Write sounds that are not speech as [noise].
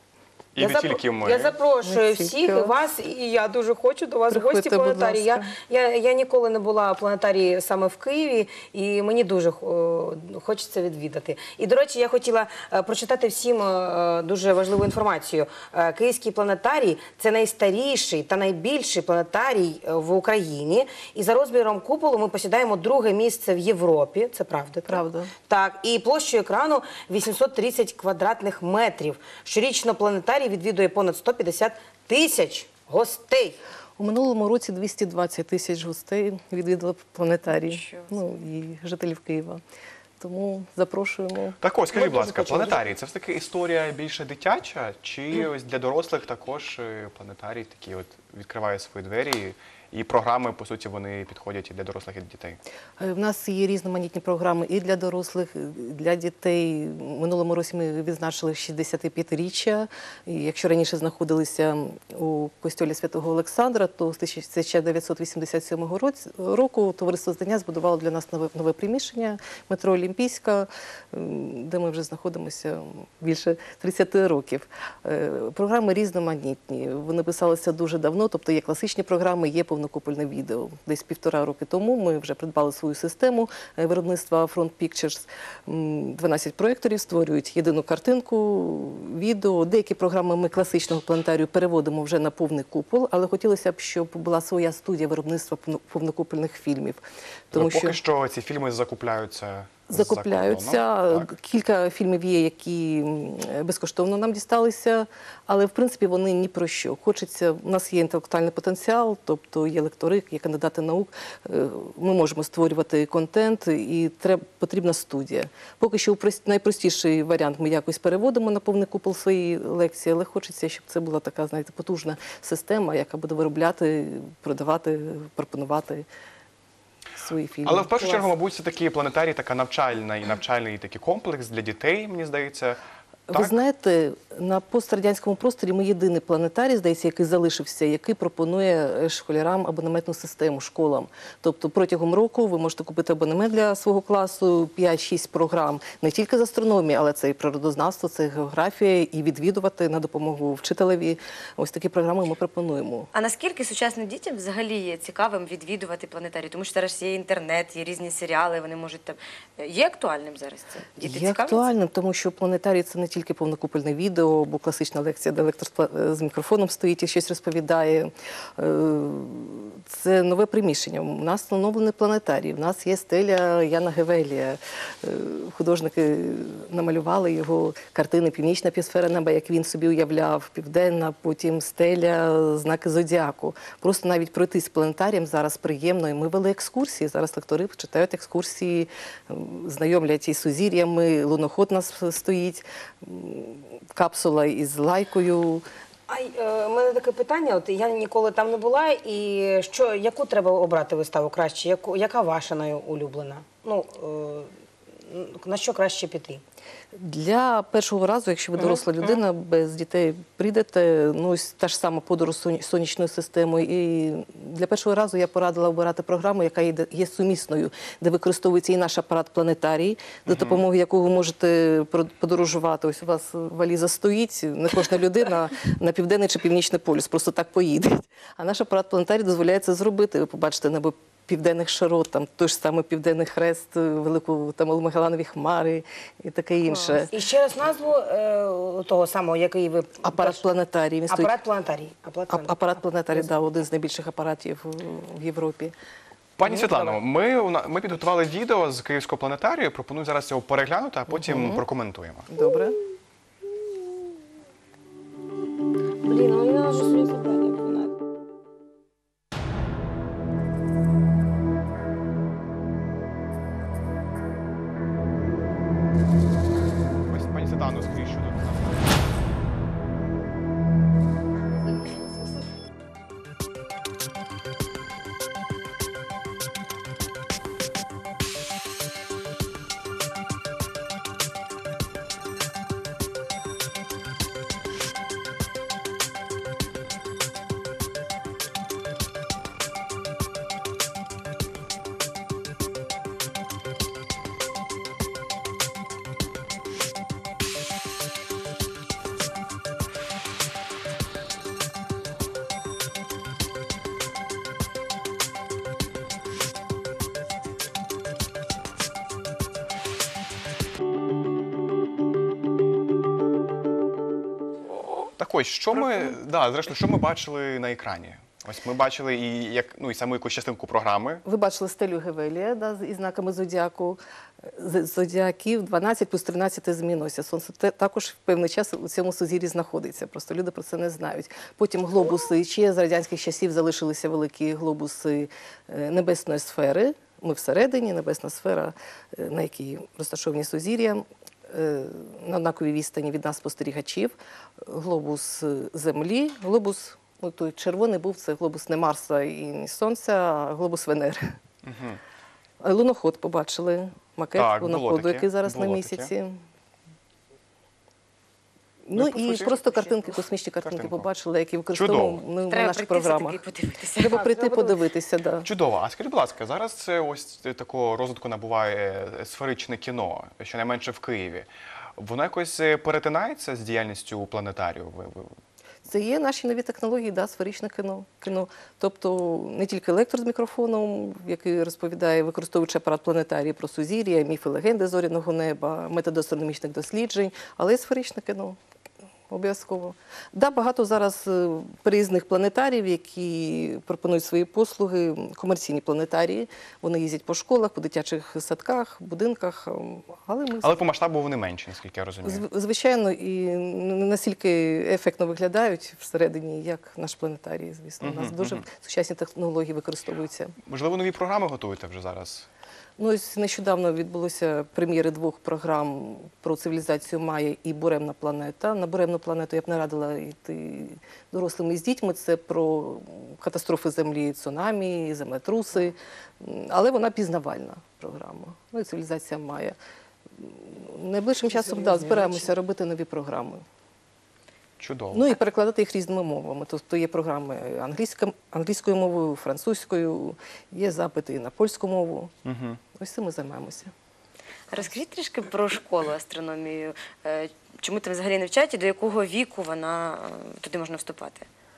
І я не запро- тільки ми. Я запрошую Не всіх і вас, і я дуже хочу до вас Приходьте, гості планетарій. Я, я, я ніколи не була в планетарії саме в Києві, і мені дуже о, хочеться відвідати. І, до речі, я хотіла е, прочитати всім е, дуже важливу інформацію. Е, Київський планетарій це найстаріший та найбільший планетарій в Україні. І за розміром куполу ми посідаємо друге місце в Європі. Це правда? Правда. Так, і площею екрану 830 квадратних метрів. Щорічно планетарій відвідує понад 150 тисяч гостей. У минулому році 220 тисяч гостей відвідали планетарій. Ну і жителів Києва. Тому запрошуємо. Так ось, скажіть, будь ласка, планетарій це все таки історія більше дитяча, чи ось для дорослих також е, планетарій такі от відкриває свої двері, і програми, по суті, вони підходять і для дорослих, і для дітей. Е, В нас є різноманітні програми і для дорослих, і для дітей. Минулому році ми відзначили 65-річчя. І якщо раніше знаходилися у костьолі святого Олександра, то з 1987 року товариство знання збудувало для нас нове, нове приміщення метро Олімпійська, де ми вже знаходимося більше 30 років. Е, Програми різноманітні. Вони писалися дуже давно, тобто є класичні програми, є повнокупольне відео. Десь півтора роки тому ми вже придбали свою систему е, виробництва Front Pictures. 12 проєкторів створюють єдину картинку, відео. Деякі програми ми класичного планетарію переводимо вже на повний купол, але хотілося б, щоб була своя студія виробництва повно- повнокупольних фільмів. Тому поки що ці фільми закупляються. Закупляються. Кілька фільмів є, які безкоштовно нам дісталися, але в принципі вони ні про що. Хочеться, у нас є інтелектуальний потенціал, тобто є лектори, є кандидати наук. Е, Ми можемо створювати контент, і треба потрібна студія. Поки що найпростіший варіант ми якось переводимо на повний купол свої лекції, але хочеться, щоб це була така, знаєте, потужна система, яка буде виробляти, продавати, пропонувати свої фільми. Але в першу Клас. чергу, мабуть, це такі планетарій, така навчальна і навчальний такий комплекс для дітей, мені здається. Ви знаєте, на пострадянському просторі ми єдиний планетарій, здається, який залишився, який пропонує е, школярам абонементну систему школам. Тобто протягом року ви можете купити абонемент для свого класу 5-6 програм не тільки з астрономії, але це і природознавство, це і географія, і відвідувати на допомогу вчителеві. Ось такі програми ми пропонуємо. А наскільки сучасним дітям взагалі є цікавим відвідувати планетарій? Тому що зараз є інтернет, є різні серіали, вони можуть там. Є актуальним зараз це? Діти Є цікавляться? актуальним, тому що планетарій це не тільки повнокупольне відео, або класична лекція, де лектор з мікрофоном стоїть і щось розповідає. Е, Це нове приміщення. У нас встановлений планетарій. У нас є стеля Яна Гевелія. Е, Художники намалювали його картини Північна півсфера неба, як він собі уявляв, південна, потім стеля, знаки зодіаку. Просто навіть пройти з планетарієм зараз приємно. І ми вели екскурсії. Зараз лектори читають екскурсії, знайомлять із сузір'ями. Луноход у нас стоїть, капсула із лайкою. А е, мене таке питання: от я ніколи там не була, і що яку треба обрати виставу краще? Яку яка ваша найулюблена? Ну е, на що краще піти? Для першого разу, якщо ви доросла людина, без дітей прийдете, ну та ж сама подорож сонячною системою. І для першого разу я порадила обирати програму, яка є, сумісною, де використовується і наш апарат планетарій, за допомогою якого ви можете подорожувати. Ось у вас валіза стоїть, не кожна людина [laughs] на південний чи північний полюс просто так поїде. А наш апарат планетарій дозволяє це зробити. Ви побачите небо південних широт, там той ж самий Південний Хрест, е, велику там Магеланові хмари і таке інше. І ще раз назву е, того самого, який ви Апарат планетарій. Він стоїть апарат планетарій. Апарат А- Апарат планетарій, да, один з найбільших апаратів в Європі. Пані Ну, Світлано, ми, у на- ми підготували відео з Київського планетарію. Пропоную зараз його переглянути, а потім прокоментуємо. Добре. Так ось, що ми, да, зрештою, що ми бачили на екрані? Ось ми бачили і як ну і саму якусь частинку програми. Ви бачили стелю Гевелія да, із знаками зодіаку. Зодіаків 12 плюс 13 змінилося. Сонце також в певний час у цьому сузір'ї знаходиться. Просто люди про це не знають. Потім глобуси. Ще з радянських часів залишилися великі глобуси е, небесної сфери. Ми всередині, небесна сфера, е, на якій розташовані сузір'я. Е, На однаковій відстані від нас спостерігачів, глобус е, Землі, глобус, ну той червоний був це глобус не Марса і не Сонця, а глобус Венери. Угу. Луноход побачили, макет Так, було луноходу, який зараз на місяці. таке. Ну Ну, і просто картинки, космічні картинки картинку. побачили, які використовуємо в наших програмах. подивитися. Треба прийти подивитися, да. Чудово. А скажіть, будь ласка, зараз це ось такого розвитку набуває сферичне кіно, щонайменше в Києві. Воно якось е, перетинається з діяльністю планетарію? Це є наші нові технології, да, сферичне кіно. кіно. Тобто не тільки лектор з мікрофоном, який розповідає, використовуючи апарат планетарії про сузір'я, міфи легенди зоряного неба, методи астрономічних досліджень, але й сферичне кіно. Обов'язково. Да, багато зараз е, переїзних планетарів, які пропонують свої послуги, комерційні планетарії. Вони їздять по школах, по дитячих садках, будинках. ем, Але ми Але по масштабу вони менші, наскільки я розумію. Зв- Звичайно, і не настільки ефектно виглядають всередині, як наш планетарій. Звісно, у нас дуже сучасні технології використовуються. Можливо, нові програми готуєте вже зараз? Ну, ось нещодавно відбулося прем'єри двох програм про цивілізацію Майя і Буремна планета. На Буремну планету я б не радила йти дорослими з дітьми. Це про катастрофи землі, цунамі, землетруси. Але вона пізнавальна програма. Ну і цивілізація Майя. Найближчим часом да, збираємося робити нові програми. Чудово. Ну і перекладати їх різними мовами. Тобто є програми англійською мовою, французькою, є запити на польську мову. Угу. Ось цим ми займаємося. Розкажіть трішки про школу астрономію. Е, Чому там взагалі навчають і до якого віку вона е, туди можна вступати?